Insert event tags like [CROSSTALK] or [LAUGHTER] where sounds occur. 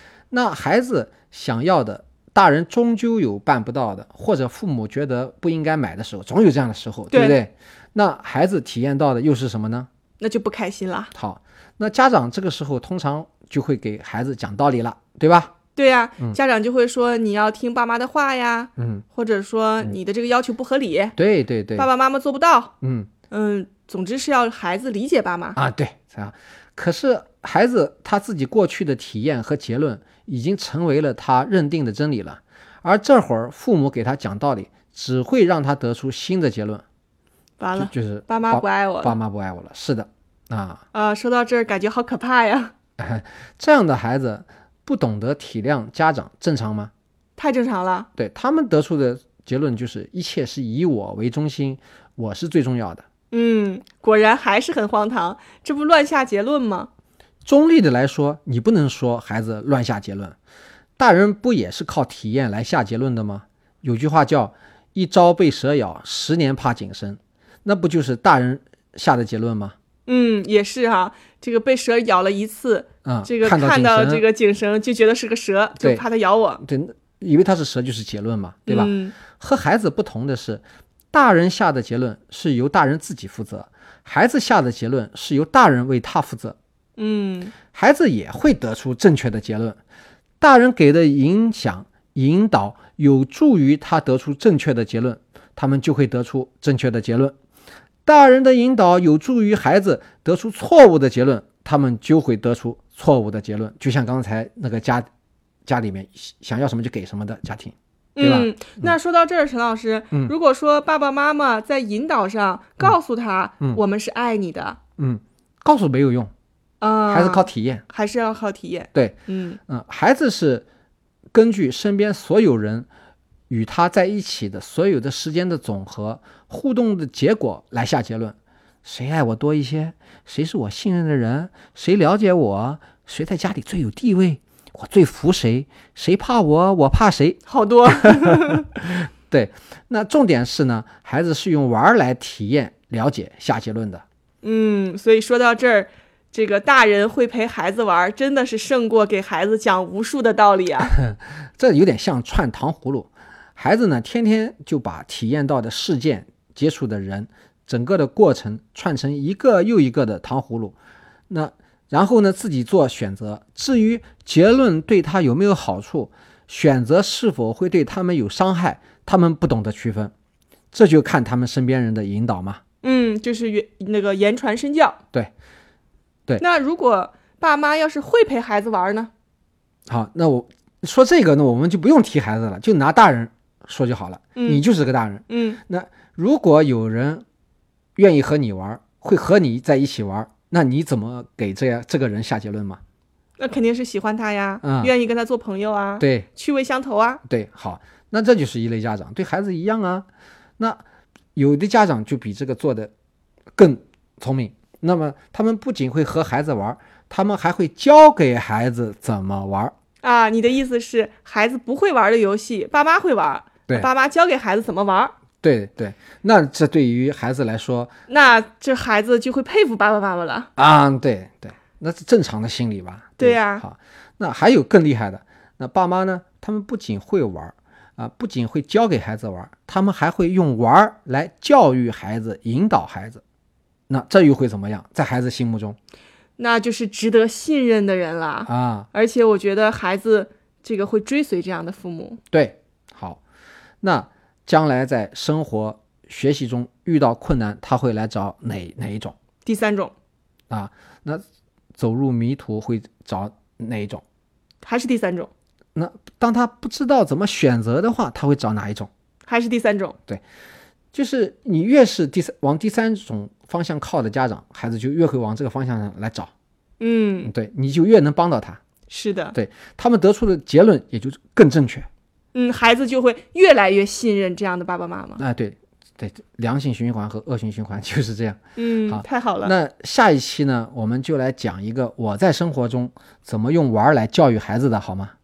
那孩子想要的，大人终究有办不到的，或者父母觉得不应该买的时候，总有这样的时候，对不对对？那孩子体验到的又是什么呢？那就不开心了。好，那家长这个时候通常就会给孩子讲道理了，对吧？对呀、家长就会说你要听爸妈的话呀，嗯，或者说你的这个要求不合理，对对对爸，爸妈妈做不到。嗯嗯，总之是要孩子理解爸妈。啊，对啊。可是孩子他自己过去的体验和结论已经成为了他认定的真理了，而这会儿父母给他讲道理，只会让他得出新的结论，完就了，就是爸妈不爱我爸了妈不爱我了。是的，啊，啊！说到这儿，感觉好可怕呀，这样的孩子不懂得体谅家长，正常吗？太正常了。对他们得出的结论就是一切是以我为中心，我是最重要的。嗯，果然还是很荒唐，这不乱下结论吗？中立的来说，你不能说孩子乱下结论，大人不也是靠体验来下结论的吗？有句话叫“一朝被蛇咬，十年怕井绳”，那不就是大人下的结论吗？嗯，也是哈、这个被蛇咬了一次，啊、这个看到看井到绳，这个井绳就觉得是个蛇，就对怕它咬我，对，以为它是蛇就是结论嘛，对吧？嗯和孩子不同的是，大人下的结论是由大人自己负责，孩子下的结论是由大人为他负责。嗯，孩子也会得出正确的结论，大人给的影响引导有助于他得出正确的结论，他们就会得出正确的结论。大人的引导有助于孩子得出错误的结论，他们就会得出错误的结论。就像刚才那个家家里面想要什么就给什么的家庭，对吧嗯，那说到这儿，陈老师，嗯如果说爸爸妈妈在引导上告诉他，嗯我们是爱你的，嗯，告诉没有用，啊、还是靠体验。还是要靠体验，对，嗯嗯，孩子是根据身边所有人与他在一起的所有的时间的总和、互动的结果来下结论。谁爱我多一些？谁是我信任的人？谁了解我？谁在家里最有地位？我最服谁？谁怕我？我怕谁？好多， [LAUGHS] 那重点是呢，孩子是用玩儿来体验、了解、下结论的。嗯，所以说到这儿，这个大人会陪孩子玩儿，真的是胜过给孩子讲无数的道理啊。这有点像串糖葫芦。孩子呢，天天就把体验到的事件、接触的人、整个的过程串成一个又一个的糖葫芦。那然后呢，自己做选择。至于结论对他有没有好处，选择是否会对他们有伤害，他们不懂得区分，这就看他们身边人的引导嘛。嗯，就是原那个言传身教。对，对那如果爸妈要是会陪孩子玩儿呢？好，那我说这个呢，我们就不用提孩子了，就拿大人说就好了。嗯你就是个大人，嗯如果有人愿意和你玩，会和你在一起玩，那你怎么给这样这个人下结论嘛？那肯定是喜欢他呀，嗯愿意跟他做朋友啊，，对趣味相投啊。对，好，那这就是一类家长对孩子一样啊。那有的家长就比这个做的更聪明，那么他们不仅会和孩子玩，他们还会教给孩子怎么玩。啊，你的意思是孩子不会玩儿的游戏，爸妈会玩儿，对爸妈教给孩子怎么玩儿，对对，那这对于孩子来说那这孩子就会佩服爸爸妈妈了。啊，对对，那是正常的心理吧？对呀好，那还有更厉害的，那爸妈呢？他们不仅会玩儿啊、不仅会教给孩子玩儿，他们还会用玩儿来教育孩子、引导孩子。那这又会怎么样？在孩子心目中那就是值得信任的人了。啊，而且我觉得孩子这个会追随这样的父母。对，好，那将来在生活、学习中遇到困难，他会来找哪哪一种？啊第三种走入迷途会找哪一种？还是第三种，当他不知道怎么选择的话，他会找哪一种？还是第三种。就是你越是第三往第三种方向靠的家长，孩子就越会往这个方向上来找，嗯，嗯对，你就越能帮到他，是的，他们得出的结论也就更正确。嗯，孩子就会越来越信任这样的爸爸妈妈。啊，对对，良性循环和恶性循环 [LAUGHS] 就是这样。好嗯，太好了。那下一期呢，我们就来讲一个我在生活中怎么用玩儿来教育孩子的，好吗？